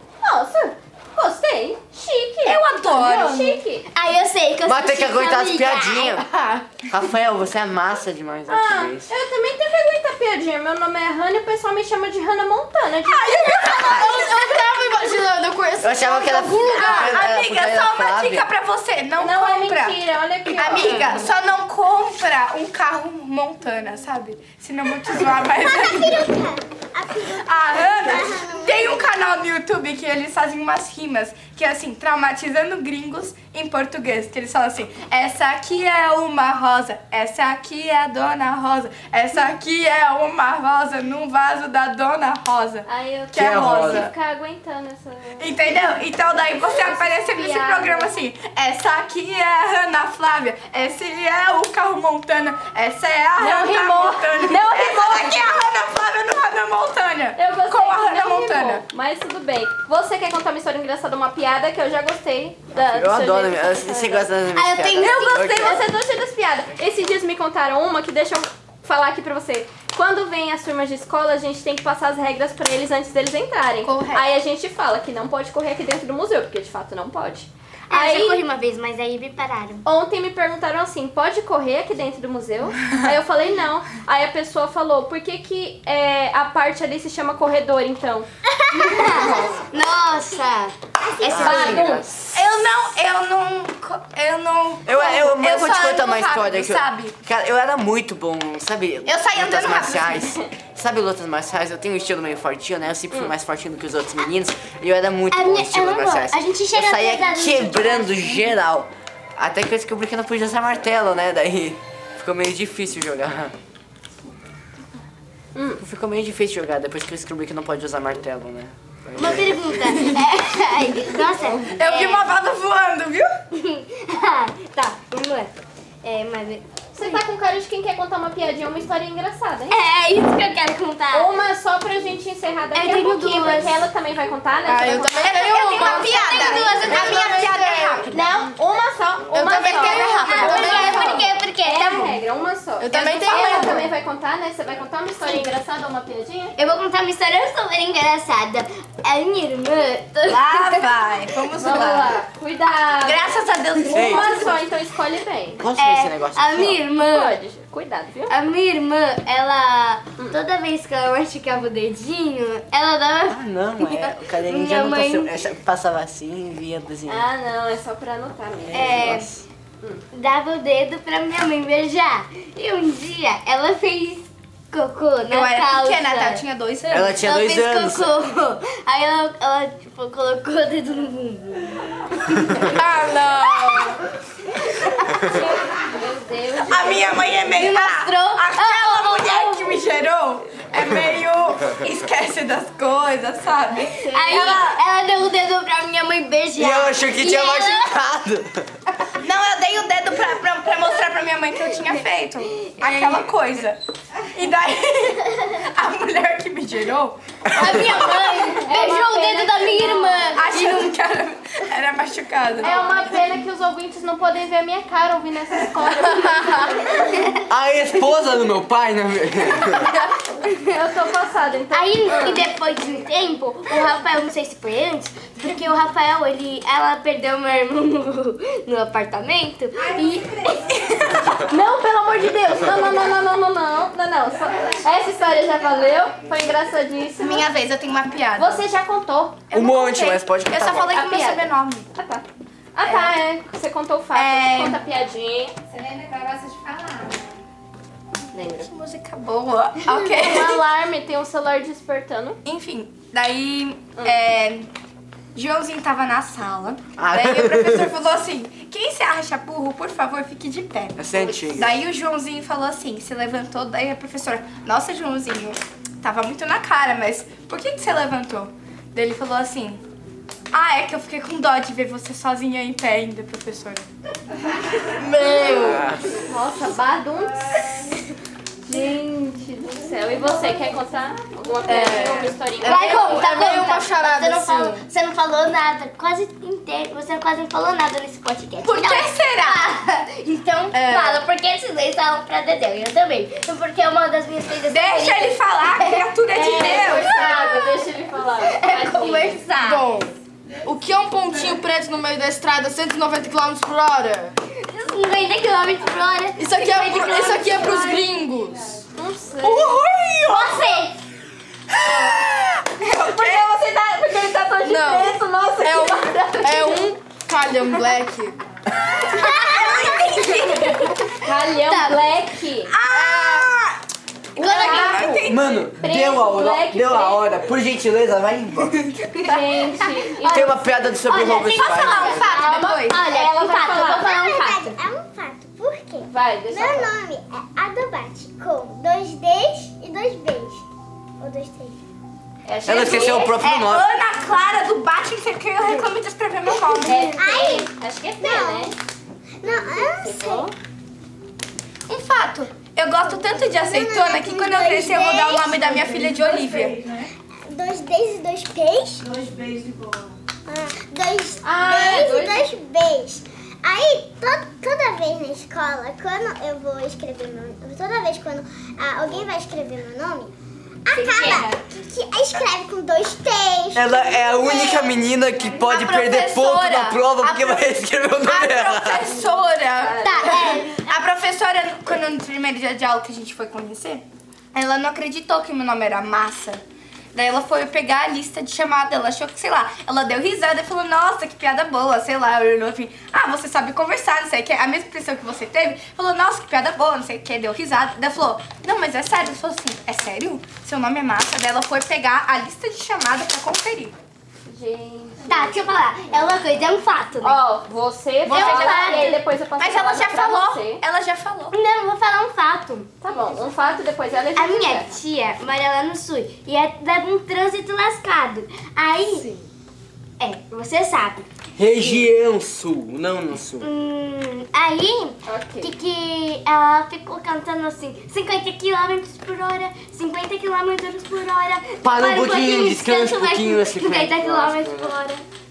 Nossa, gostei. Chique. Eu adoro. Chique. Aí eu sei que eu tipo Vai ter que senti aguentar as família. piadinhas. Rafael, você é massa demais Ah, outra vez. eu também tenho que aguentar piadinha. Meu nome é Hannah e o pessoal me chama de Hannah Montana. De... Eu tava imaginando com esse Eu achava que ela Ah, é, amiga, só uma Flávia. dica pra você. Não, não é compra. mentira, olha aqui. ó. Amiga, só não compra um carro Montana, sabe? Senão eu vou te zoar mais ainda. A peruca. A Ana tem um canal no YouTube que eles fazem umas rimas, que é assim, traumatizando gringos em português. Que eles falam assim, essa aqui é uma rosa, essa aqui é a dona rosa, essa aqui é uma rosa num vaso da dona rosa. Aí eu Que é rosa. tenho que ficar aguentando essa... Entendeu? Então daí você aparece nesse Piada. programa assim, essa aqui é a Ana Flávia, esse é o carro Montana, essa é a Não Hannah rimou. Montana. Não rimou. essa aqui é a Ana Flávia no Hannah Montana. Eu gostei com a que Hannah não Montana. rimou, mas tudo bem. Você quer contar uma história engraçada, uma piada que eu já gostei da, do Eu seu adoro. jeito de eu- contar. Você gosta das minhas Ah, eu tenho- Eu piadas? gostei, Ok. você é do cheio das piadas. Esses dias me contaram uma que deixa eu falar aqui pra você. Quando vem as turmas de escola, a gente tem que passar as regras pra eles antes deles entrarem. Correto. Aí a gente fala que não pode correr aqui dentro do museu, porque de fato não pode. É, Eu já Aí corri uma vez, mas aí me pararam. ontem me perguntaram assim, pode correr aqui dentro do museu? Aí eu falei não. Aí a pessoa falou, por que que é, a parte ali se chama corredor então? Nossa! Essa Ah, Bagunça. Eu não, eu não, co- eu não. Eu, eu, eu, vou te só ando contar uma história rápido, que eu, sabe? Cara, eu era muito bom, sabe? Eu saí lutas andando rápido. marciais. Sabe lutas marciais? Eu tenho um estilo meio fortinho, né? Eu sempre fui mais fortinho do que os outros meninos. E eu era muito Hum. A bom minha- em estilos eu não- marciais. a gente chega eu saía atrasado no dia de quebrando geral. Até que eu descobri que eu não podia usar martelo, né? Daí ficou meio difícil jogar. Hum. Ficou meio difícil jogar depois que eu descobri que não pode usar martelo, né? Uma pergunta. É, ai, nossa. Eu vi uma bala voando, viu? tá, vamos lá. É, mas... Você tá com cara de quem quer contar uma piadinha, uma história engraçada, hein? É isso que eu quero contar. Uma só pra gente encerrar daqui Eu a tenho pouquinho, duas. porque ela também vai contar, né? Você Ah, vai eu contar? também tenho Tem uma uma. piada. A minha piada é rápida. Não, uma só. Uma também só. quero errar, Ah, Uma eu também só. Por quê? Por quê? Por quê? É Tá a bom. regra, uma só. Eu também tenho Ela uma. também vai contar, né? Você vai contar uma história engraçada ou uma piadinha? Eu vou contar uma história super engraçada. A minha irmã... Lá vai, vamos, Vamos lá. lá, cuidado. Graças a Deus. Ei. Uma só, então escolhe bem. Posso ver esse É, negócio a aqui, ó? minha irmã... Pode, cuidado, viu? A minha irmã, ela. Toda vez que ela machucava o dedinho, ela dava. Ah, não, é. O caderninho Minha já não mãe- passou. essa- Passava assim e via desenhando. Ah, não, é só pra anotar mesmo. É. Nossa. Dava o dedo pra minha mãe beijar. E um dia ela fez cocô na Eu era calça. pequena, tá? Eu tinha dois anos. Ela tinha ela dois fez anos. cocô. Aí ela, ela, tipo, colocou o dedo no bumbum. Ah, Meu Deus. não. A minha mãe é meio... mostrou. Ah, aquela mulher que me gerou é meio... Esquece das coisas, sabe? Aí ela... deu o dedo pra minha mãe beijar. E eu achei que tinha ela- machucado. Não, eu dei o dedo pra, pra, pra mostrar pra minha mãe que eu tinha feito aquela coisa. E daí, a mulher que me gerou, A minha mãe beijou o dedo da minha irmã. achando que era, era machucada. É uma pena que os ouvintes não podem ver a minha cara ouvindo essa história. A esposa do meu pai, né? Eu tô passada, então. Aí, Ah. e depois de um tempo, o Rafael, não sei se foi antes, porque o Rafael, ele, ela perdeu meu irmão no, no apartamento. E Não, pelo amor de Deus. Não, não, não, não, não, não, não. Não, não. Só- Essa história já valeu. Foi engraçadíssima. Minha vez, eu tenho uma piada. Você já contou. Um monte, mas pode Eu contar. só falei A com meu piada. sobrenome. Ah, tá. Ah, tá, é. Você contou o fato. É. Conta a piadinha. Lembra? Que música boa. Ok. Um alarme, tem um celular despertando. Enfim, daí é, Joãozinho tava na sala. Ah. Daí o professor falou assim: quem se acha burro, por favor, fique de pé. Essa é antiga. Daí o Joãozinho falou assim, se levantou, daí a professora, nossa Joãozinho, tava muito na cara, mas por que, que você levantou? Daí ele falou assim, ah, é que eu fiquei com dó de ver você sozinha em pé ainda, professora. Meu. Nossa, bagunça. Gente do céu. E você, quer contar alguma coisa, alguma historinha? Vai conta, é meio conta. uma charada, você, não assim. falou, você não falou nada, quase inteiro. Você quase não falou nada nesse podcast. Por Então, que será? fala. Então É. fala, porque esses dois falam pra Dedéu e eu também. Porque é uma das minhas coisas Deixa ele falar, criatura de É, Deus. Coitada, é, deixa ele falar. É Tadinho. conversar. Bom, o que é um pontinho preto no meio da estrada, 190 km por hora? 50 km por hora. Isso aqui é, 50 pro, isso aqui é km pros por hora. gringos. Não sei. Você! Porque você tá. Porque ele tá todo de Não. preto, nossa, É que um, é um Calham Black. Calhão Black. Ah! Agora Eu entendi. Mano, deu a hora, Black, deu a preto. hora. Por gentileza, vai embora. Gente, Tem uma piada do sobre Robert quem vai Spice. um fato depois. Olha, Ela um vai fato, falar. eu vou falar um fato. verdade, é um fato. Por quê? vai, deixa Meu eu nome é Adobate, com dois Ds e dois Bs. Ou dois Ts. É Ela esqueceu o próprio É nome. Ana Clara do Batman, que eu recomendo escrever meu nome. Aí, Acho que é T, Não. né? não, eu não sei. Um fato. Eu gosto tanto de azeitona que quando eu crescer eu vou dar o nome da minha filha de Olivia. Dois Ds e dois Ps? Dois Bs de bola. dois Ah, Ds e dois Bs. Aí, to- toda vez na escola, quando eu vou escrever meu nome, toda vez quando ah, alguém vai escrever meu nome, acaba que, que escreve com dois T's. Ela é a única menina que pode perder ponto na professora. prova A porque vai escrever o A nome dela. professora. Tá, é. A professora, quando no primeiro dia de aula que a gente foi conhecer, ela não acreditou que meu nome era Massa. Daí ela foi pegar a lista de chamada, ela achou que, sei lá, ela deu risada e falou, nossa, que piada boa, sei lá, ela olhou assim, ah, você sabe conversar, não sei o que. A mesma impressão que você teve, falou, nossa, que piada boa, não sei o que, deu risada. Daí falou, não, mas é sério. Ela falou assim, é sério? Seu nome é Massa? Daí ela foi pegar a lista de chamada pra conferir. Gente. Tá, deixa eu falar. É uma coisa, é um fato, né? Ó, você, você já falei, falei. depois eu passo Mas a ela palavra já pra falou, você. ela já falou. Não, eu vou falar um fato. Tá bom, um fato, depois ela A já minha fica. tia mora lá no sul e é, leva um trânsito lascado. Aí. É, você sabe. Região Sul, não no Sul. Hum, aí. Ok. Que, que ela ficou cantando assim: 50 km por hora, 50 km por hora. Para um pouquinho, descansa um mais pouquinho, é 50 50 km por hora.